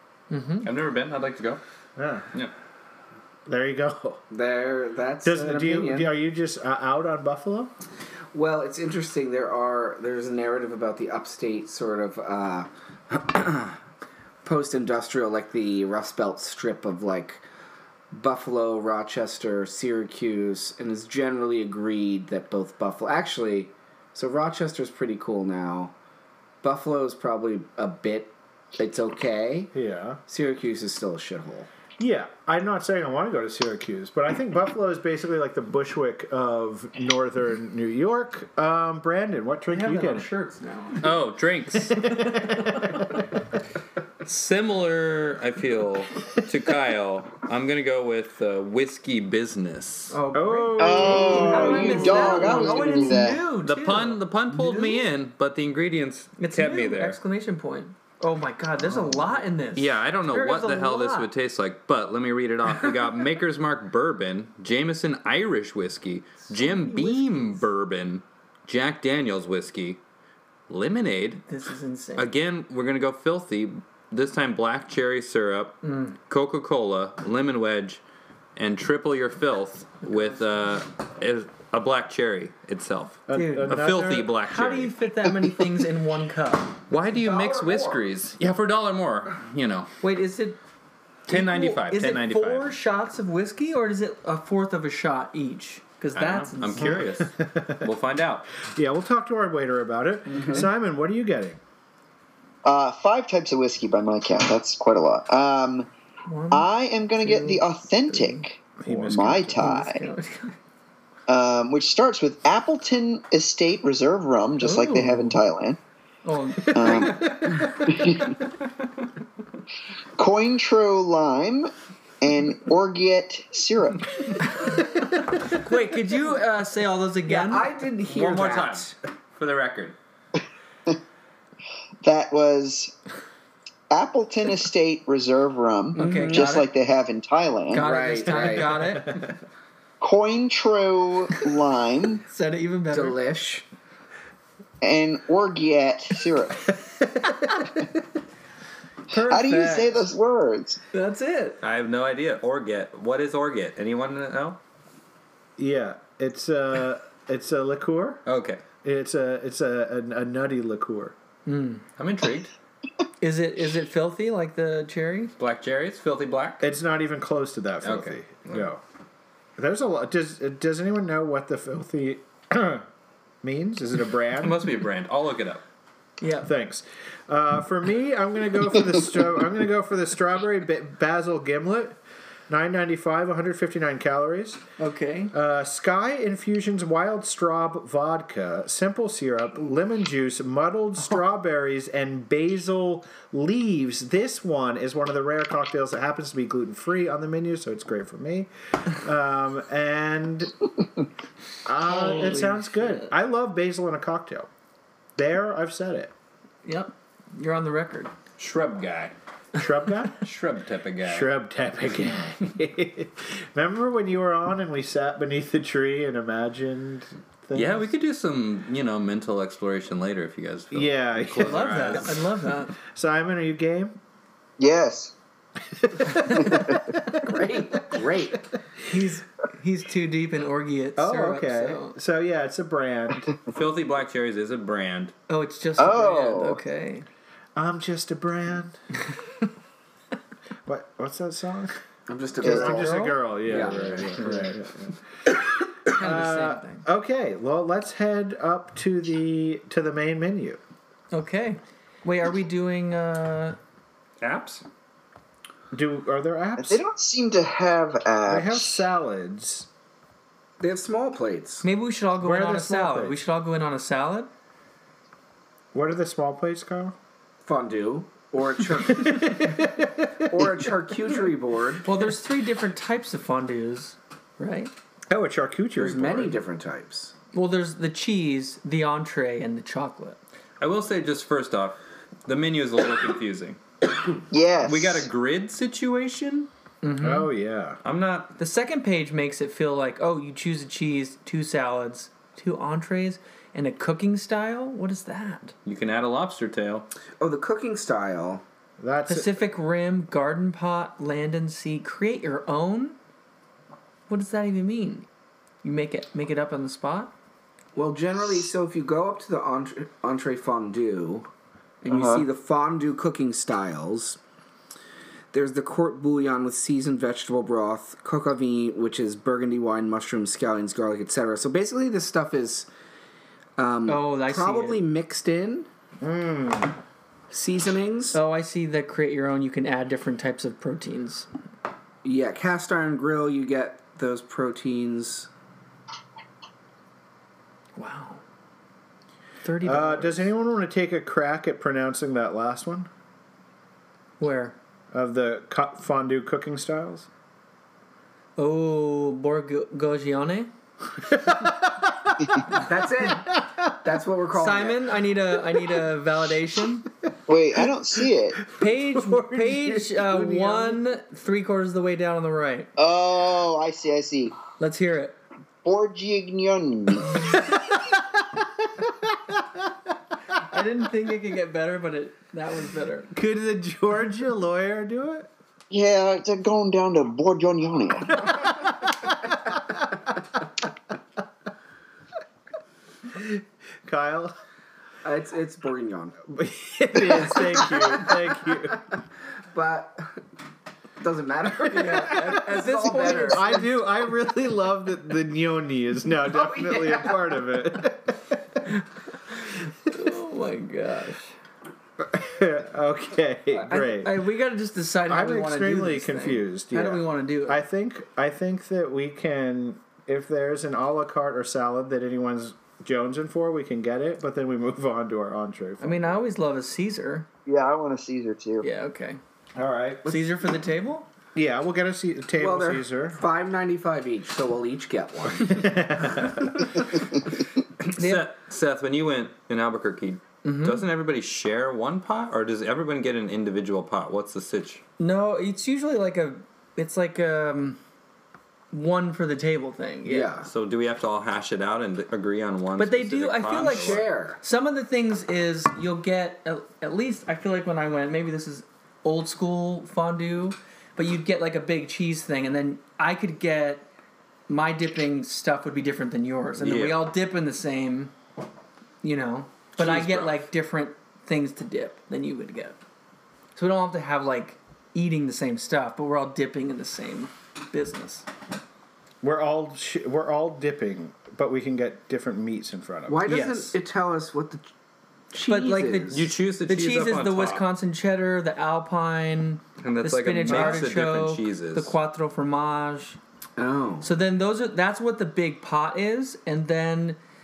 I've never been. I'd like to go. yeah Yeah. there you go There, that's Does, an do you, opinion. do- are you just uh, out on buffalo Well, it's interesting. There are there's a narrative about the upstate sort of uh, post-industrial, like the Rust Belt strip of like Buffalo, Rochester, Syracuse, and it's generally agreed that both Buffalo actually. So Rochester's pretty cool now. Buffalo's probably a bit. It's okay. yeah Syracuse is still a shithole. yeah i'm not saying i want to go to syracuse but i think buffalo is basically like the bushwick of northern new york um, brandon what drink have you that on getting shirts now. Oh, drinks. Similar, I feel, to Kyle. I'm gonna go with uh, whiskey business. Oh, great. Oh, How Oh, did I you miss dog! that I one? was Oh, going and to do it's that. new, The too. pun, the pun pulled me in, but the ingredients It's kept new, me there. Exclamation point. Oh my god, there's a lot in this. Yeah, I don't know There what is a the hell this lot. would taste like, but let me read it off. We got Maker's Mark Bourbon, Jameson Irish Whiskey, Jim Beam Bourbon, Jack Daniels Whiskey, Lemonade. This is insane. Again, we're going to go filthy. This time, black cherry syrup, Mm. Coca Cola, lemon wedge, and triple your filth with uh, a, a black cherry itself. Dude. A A filthy black How cherry. do you fit that many things in one cup? Why do you mix dollar more. whiskeys? Yeah, for a dollar more. You know, Wait, is it ten ninety five. Is Ten it ninety five. four shots of whiskey or is it a fourth of a shot each? Because I don't know. that's I'm insane. curious. we'll find out. Yeah, we'll talk to our waiter about it. Simon, what are you getting? Uh, five types of whiskey by my count. That's quite a lot. Um, One, I am going to get the authentic Mai Tai, um, which starts with Appleton Estate Reserve Rum, just like they have in Thailand. Oh, Cointreau Lime and Orgeat Syrup. wait, could you uh, say all those again? I didn't hear One more that. time, for the record. That was Appleton Estate Reserve Rum, Okay, got just it. like they have in Thailand. got it this Right, time. right. Got it. Cointreau Lime Said it even better. Delish. and Orgeat Syrup. How do you Perfect. say those words? That's it. I have no idea. Orget. What is Orget? Anyone know? Yeah, it's a it's a liqueur. Okay. It's a it's a a, a nutty liqueur. I'm intrigued. Is it is it filthy like the cherry? Black cherries, filthy black. It's not even close to that filthy. Okay. No. There's a lot. Does does anyone know what the filthy means? Is it a It brand? must be a brand. I'll look it up. Yeah. Thanks. Uh, for me, I'm gonna go for the stro- I'm gonna go for the strawberry ba- basil gimlet. 995, 159 calories. Okay. Uh, Sky Infusions Wild Straub Vodka, simple syrup, lemon juice, muddled strawberries, and basil leaves. This one is one of the rare cocktails that happens to be gluten free on the menu, so it's great for me. Um, and uh, it sounds good. I love basil in a cocktail. There, I've said it. Yep. You're on the record. Shrub guy. Shrub guy? Shrub type of guy. Shrub type of guy. Remember when you were on and we sat beneath the tree and imagined things? Yeah, we could do some, you know, mental exploration later if you guys feel. Yeah, I yeah. love that. I love that. Simon, are you game? Yes. Great, great. He's he's too deep in orgy Oh, syrup. okay. So. So. yeah, it's a brand. Filthy black cherries is a brand. Oh, it's just a Oh. brand. Okay. I'm just a brand. what? What's that song? I'm just a Yeah. I'm girl. just a girl. Yeah. Yeah. Right, yeah, right, yeah. Kind of the same thing. Okay. Well, let's head up to the to the main menu. Okay. Wait, are we doing uh Apps? Do are there apps? They don't seem to have They have apps. salads. They have small plates. maybe we should all go Where in are on the a small salad. plates? We should all go in on a salad. What are the small plates, Carl? Fondue or a char- or a charcuterie board. Well, there's three different types of fondues, right? Oh, a charcuterie. There's board. many different types. Well, there's the cheese, the entree, and the chocolate. I will say just first off, the menu is a little confusing. Yes. We got a grid situation. Oh yeah. I'm not. The second page makes it feel like, oh, you choose a cheese, two salads, two entrees, and a cooking style. What is that? You can add a lobster tail. Oh, the cooking style. That's Pacific Rim, garden pot, land and sea. Create your own. What does that even mean? You make it make it up on the spot. Well, generally, so if you go up to the entre- entree fondue and Uh-huh. you see the fondue cooking styles, there's the court bouillon with seasoned vegetable broth, coq au vin, which is burgundy wine, mushrooms, scallions, garlic, etc. So basically, this stuff is Mm. oh, I see. probably it. Hmm. mixed in. Seasonings. Oh, I see the create your own. You can add different types of proteins. Yeah, cast iron grill, you get those proteins. Wow. Thirty. Uh, dollars. does anyone want to take a crack at pronouncing that last one Where? of the co- fondue cooking styles? Oh, Borgogione. That's it. That's what Oh, we're calling it. Simon, I need a I need a validation. Wait, I don't see it. Page page uh, one, three quarters of the way down on the right. Uh, Oh, I see. I see. Let's hear it. Borgignone. I didn't think it could get better, but it that was better. Could the Georgia lawyer do it? yeah, it's uh, going down to Borgignone. Kyle? Uh, It's it's bourguignon, it is. Thank you. Thank you. but doesn't matter. At this point, better. I do. I really love that the gnoni is now definitely a part of it. oh my gosh. okay, I- great. I, I, we gotta just decide how we am want to do this. extremely thing. confused. How do we yeah. want to do it? I think I think that we can, if there's an a la carte or salad that anyone's jonesing for, we can get it. But then we move on to our entree. I mean, I always love a Caesar. yeah, I want a Caesar too. Yeah, okay. all right. Caesar for the table? Yeah, we'll get a se- well, table they're Caesar. five ninety five each, so we'll each get one. Seth, Seth, when you went in Albuquerque, Mm-hmm. doesn't everybody share one pot, or does everyone get an individual pot? What's the sitch? No, it's usually like a, it's like um, one for the table thing. yeah, So do we have to all hash it out and agree on one? But they do- specific I feel pot, like or share- share. Some of the things is you'll get at, at least I feel like when I went, maybe this is old school fondue, but you'd get like a big cheese thing, and then I could get my dipping stuff would be different than yours, and then we Yeah. all dip in the same, you know. But I Cheese get broth. like different things to dip than you would get, so we don't have to have like eating the same stuff, but we're all dipping in the same business. We're all sh- we're all dipping, but we can get different meats in front of. Why us. doesn't Yes. it tell us what the ch- cheese But, like, the- is? You choose the, The cheese, cheese, up is the on top, Wisconsin cheddar, the Alpine, and that's the like a mix spinach of different artichoke, cheeses. the quattro fromage. oh, So then those are that's what the big pot is, and then